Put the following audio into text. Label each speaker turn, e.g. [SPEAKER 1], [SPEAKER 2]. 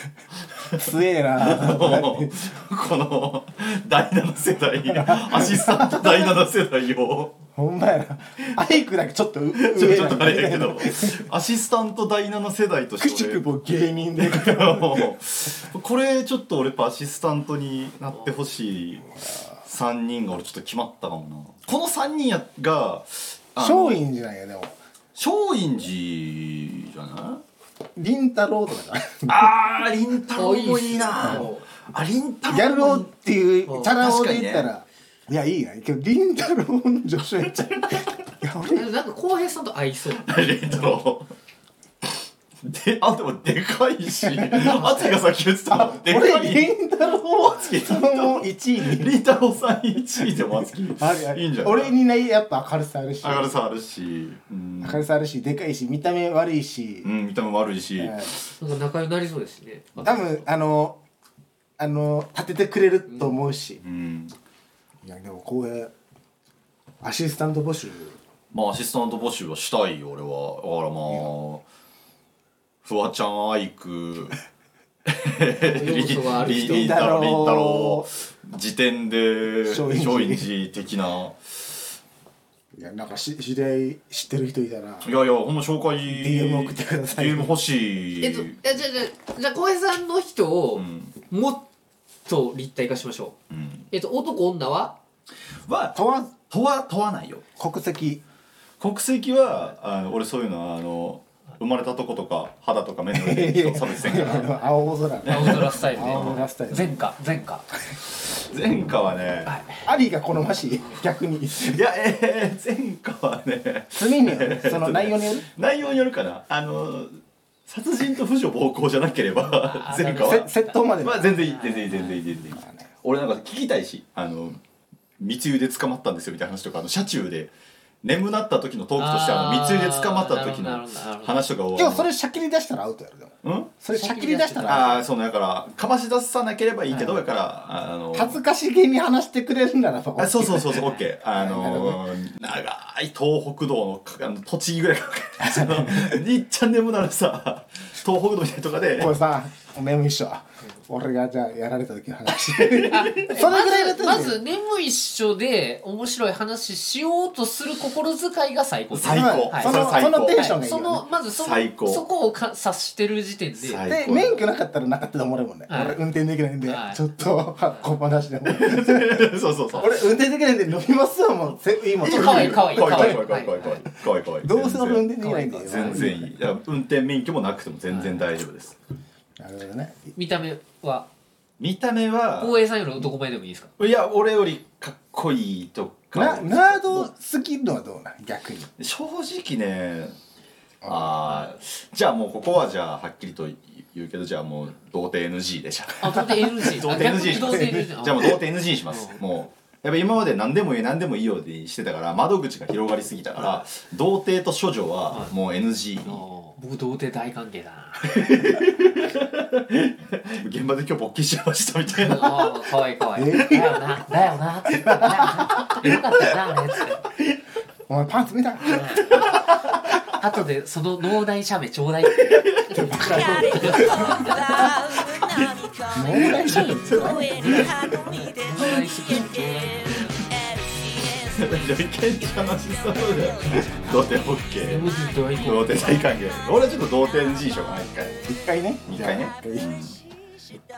[SPEAKER 1] 強えな
[SPEAKER 2] この第7世代アシスタント第7世代を
[SPEAKER 1] ほんまやなアイクだけちょっとう
[SPEAKER 2] ちょ
[SPEAKER 1] 上
[SPEAKER 2] ちょ
[SPEAKER 1] な
[SPEAKER 2] っと
[SPEAKER 1] んだ
[SPEAKER 2] あれやけ どアシスタント第7世代と
[SPEAKER 1] く
[SPEAKER 2] して
[SPEAKER 1] し
[SPEAKER 2] 俺
[SPEAKER 1] くも芸人で
[SPEAKER 2] もう これちょっと俺やっぱアシスタントになってほしい3人が俺ちょっと決まったかもなこの3人やがあの
[SPEAKER 1] 松陰寺なんやでも
[SPEAKER 2] 松陰寺じゃ ない
[SPEAKER 1] 凛太郎とかだ
[SPEAKER 2] あー凛太郎もいい
[SPEAKER 3] あいいっ
[SPEAKER 2] な
[SPEAKER 3] すね
[SPEAKER 2] あ凛太郎
[SPEAKER 1] ギャル
[SPEAKER 2] も
[SPEAKER 1] 王
[SPEAKER 2] いい
[SPEAKER 1] っていう
[SPEAKER 3] うん
[SPEAKER 1] チャラ男で言ったら、いやいいやけど凛太郎の助手やっちゃういや俺
[SPEAKER 3] なんか浩平さんと合いそう。
[SPEAKER 2] 凛太郎であでもでかい しあつきがさっき言ってたのでか
[SPEAKER 1] 俺
[SPEAKER 2] い
[SPEAKER 1] 凛太郎
[SPEAKER 2] つ き
[SPEAKER 1] その1位に
[SPEAKER 2] 凛太郎さん1位でもあつき
[SPEAKER 1] あるある
[SPEAKER 2] いいんじゃない
[SPEAKER 1] 俺にねやっぱ明るさあるし
[SPEAKER 2] 明るさあるし、うん、
[SPEAKER 1] 明るさあるしでかいし見た目悪いし、
[SPEAKER 2] うん、見た目悪いし、
[SPEAKER 1] え
[SPEAKER 3] なんか仲良くなりそうですね。
[SPEAKER 1] ー多分あのあの立ててくれると思うし、
[SPEAKER 2] うん、
[SPEAKER 1] いやでもこういうアシスタント募集
[SPEAKER 2] まあアシスタント募集はしたいよ俺はだからまあフワちゃんアイ ク
[SPEAKER 3] 要素がある
[SPEAKER 2] り
[SPEAKER 3] 人
[SPEAKER 2] りりんたろうりんたろ
[SPEAKER 1] り
[SPEAKER 2] う時点で松
[SPEAKER 1] 松
[SPEAKER 2] 陰
[SPEAKER 1] 陰寺
[SPEAKER 2] 寺的ない
[SPEAKER 1] やなんかし知り合い知ってる人いたら
[SPEAKER 2] いやいやほんま紹介
[SPEAKER 1] DM 送ってください
[SPEAKER 2] DM 欲しい
[SPEAKER 3] えっと、じゃあじゃあじゃあ浩平さんの人
[SPEAKER 2] う
[SPEAKER 3] を
[SPEAKER 2] ん
[SPEAKER 3] もっと立体化しましょう。
[SPEAKER 2] うん
[SPEAKER 3] えっと、男女は
[SPEAKER 2] は
[SPEAKER 1] 問わず
[SPEAKER 2] 問わ問わないよ
[SPEAKER 1] 国籍
[SPEAKER 2] 国籍はあの俺そういうのはあの生まれたとことか肌とか目の色で人を差別 せんから
[SPEAKER 1] 青空
[SPEAKER 3] 青空スタイルで。
[SPEAKER 1] 青空スタイル
[SPEAKER 3] 前科、前科。
[SPEAKER 2] 前科はね
[SPEAKER 1] ありが好ましい逆に
[SPEAKER 2] いやえー、前科はね
[SPEAKER 1] 罪 によるその内容による
[SPEAKER 2] 内容によるかなあの殺人と婦女暴行じゃなければ
[SPEAKER 3] あー
[SPEAKER 2] 前科
[SPEAKER 1] せ
[SPEAKER 2] は
[SPEAKER 1] 窃盗までの
[SPEAKER 2] まあ全然いい全然いい全然いい全然いい
[SPEAKER 1] あね
[SPEAKER 2] 俺なんか聞きたいしあの密輸で捕まったんですよみたいな話とかあの車中で眠なった時のトークとしてあの密輸で捕まった時
[SPEAKER 3] あーなる
[SPEAKER 2] の
[SPEAKER 3] ほどなるほど
[SPEAKER 2] 話とかを
[SPEAKER 1] でもそれシャキリ出したらアウトやろでも
[SPEAKER 2] うん
[SPEAKER 1] それシャキリ出したら
[SPEAKER 2] ああそうねだからかまし出さなければいいけどだからあの
[SPEAKER 1] 恥ずかしげに話してくれるならば
[SPEAKER 2] あそうそうそうそう、オッ ケー。あのー、長い東北道のかあの栃木ぐらいかかその、にっちゃんでもならさ、東北道みたいなとかで
[SPEAKER 1] こ、れさお前も一緒だ俺がじゃあやられた時の話そ れぐらいだった
[SPEAKER 3] まず、まず眠一緒で面白い話しようとする心遣いが最高です。
[SPEAKER 2] 最高
[SPEAKER 3] はい
[SPEAKER 1] そ
[SPEAKER 2] それ
[SPEAKER 1] の
[SPEAKER 2] は最
[SPEAKER 1] そ
[SPEAKER 2] 高
[SPEAKER 1] のテンションがいい
[SPEAKER 3] そ
[SPEAKER 1] よ、ね
[SPEAKER 3] のまずその
[SPEAKER 2] 最高
[SPEAKER 3] そこをか察してる時点で
[SPEAKER 2] 最
[SPEAKER 1] で
[SPEAKER 2] 高
[SPEAKER 1] 免許なかったらなかったと思うもんね、
[SPEAKER 3] はい
[SPEAKER 1] 俺運転できないんで、
[SPEAKER 3] はい
[SPEAKER 1] ちょっと小話でも
[SPEAKER 2] そうそうそう。
[SPEAKER 1] 俺運転できないんで飲みますわもうせいいもん
[SPEAKER 3] え可愛い可愛い
[SPEAKER 2] 可愛い
[SPEAKER 3] 可
[SPEAKER 2] 可
[SPEAKER 3] 愛
[SPEAKER 2] 愛
[SPEAKER 3] い
[SPEAKER 2] い可愛い可愛い可愛い可愛い。
[SPEAKER 1] どうせ俺運
[SPEAKER 2] 全然
[SPEAKER 1] 転できないんで
[SPEAKER 2] 全然いい。だから運転免許もなくても全然大丈夫です。
[SPEAKER 1] なるほどね
[SPEAKER 3] 見た目は
[SPEAKER 2] 見た目は、
[SPEAKER 3] 光栄さんより男前でもいいですか
[SPEAKER 2] いや、俺よりかっこいいとか
[SPEAKER 1] な、ナードすぎるのはどうなん逆に
[SPEAKER 2] 正直ねあーじゃあもうここはじゃあはっきりと言うけどじゃあもう童貞 NG でじゃあ
[SPEAKER 3] あ童貞 NG
[SPEAKER 2] 童貞 NG にし
[SPEAKER 3] あ
[SPEAKER 2] ます
[SPEAKER 3] 逆に童
[SPEAKER 2] じ
[SPEAKER 3] 貞 NG
[SPEAKER 2] ゃあもう童貞 NG にしますもうやっぱ今まで何でもいい何でもいいようにしてたから窓口が広がりすぎたから童貞と処女はもう NG
[SPEAKER 3] あー僕童貞大歓迎だな
[SPEAKER 2] 現場で今日勃起しちゃいましたみたいな
[SPEAKER 3] あー可愛い可愛いだよなだよなだよなよかったよなあのやつ
[SPEAKER 1] お前パンツ 見た
[SPEAKER 3] 後でその脳内写メちょうだい
[SPEAKER 1] 脳内社員
[SPEAKER 2] じゃあ一見楽しそうだよ童貞 OK
[SPEAKER 3] 無事大
[SPEAKER 2] 童貞大歓迎俺はちょっと童貞 NG にしようかな一回
[SPEAKER 1] 一回ね
[SPEAKER 2] 一回ね
[SPEAKER 1] じゃあ一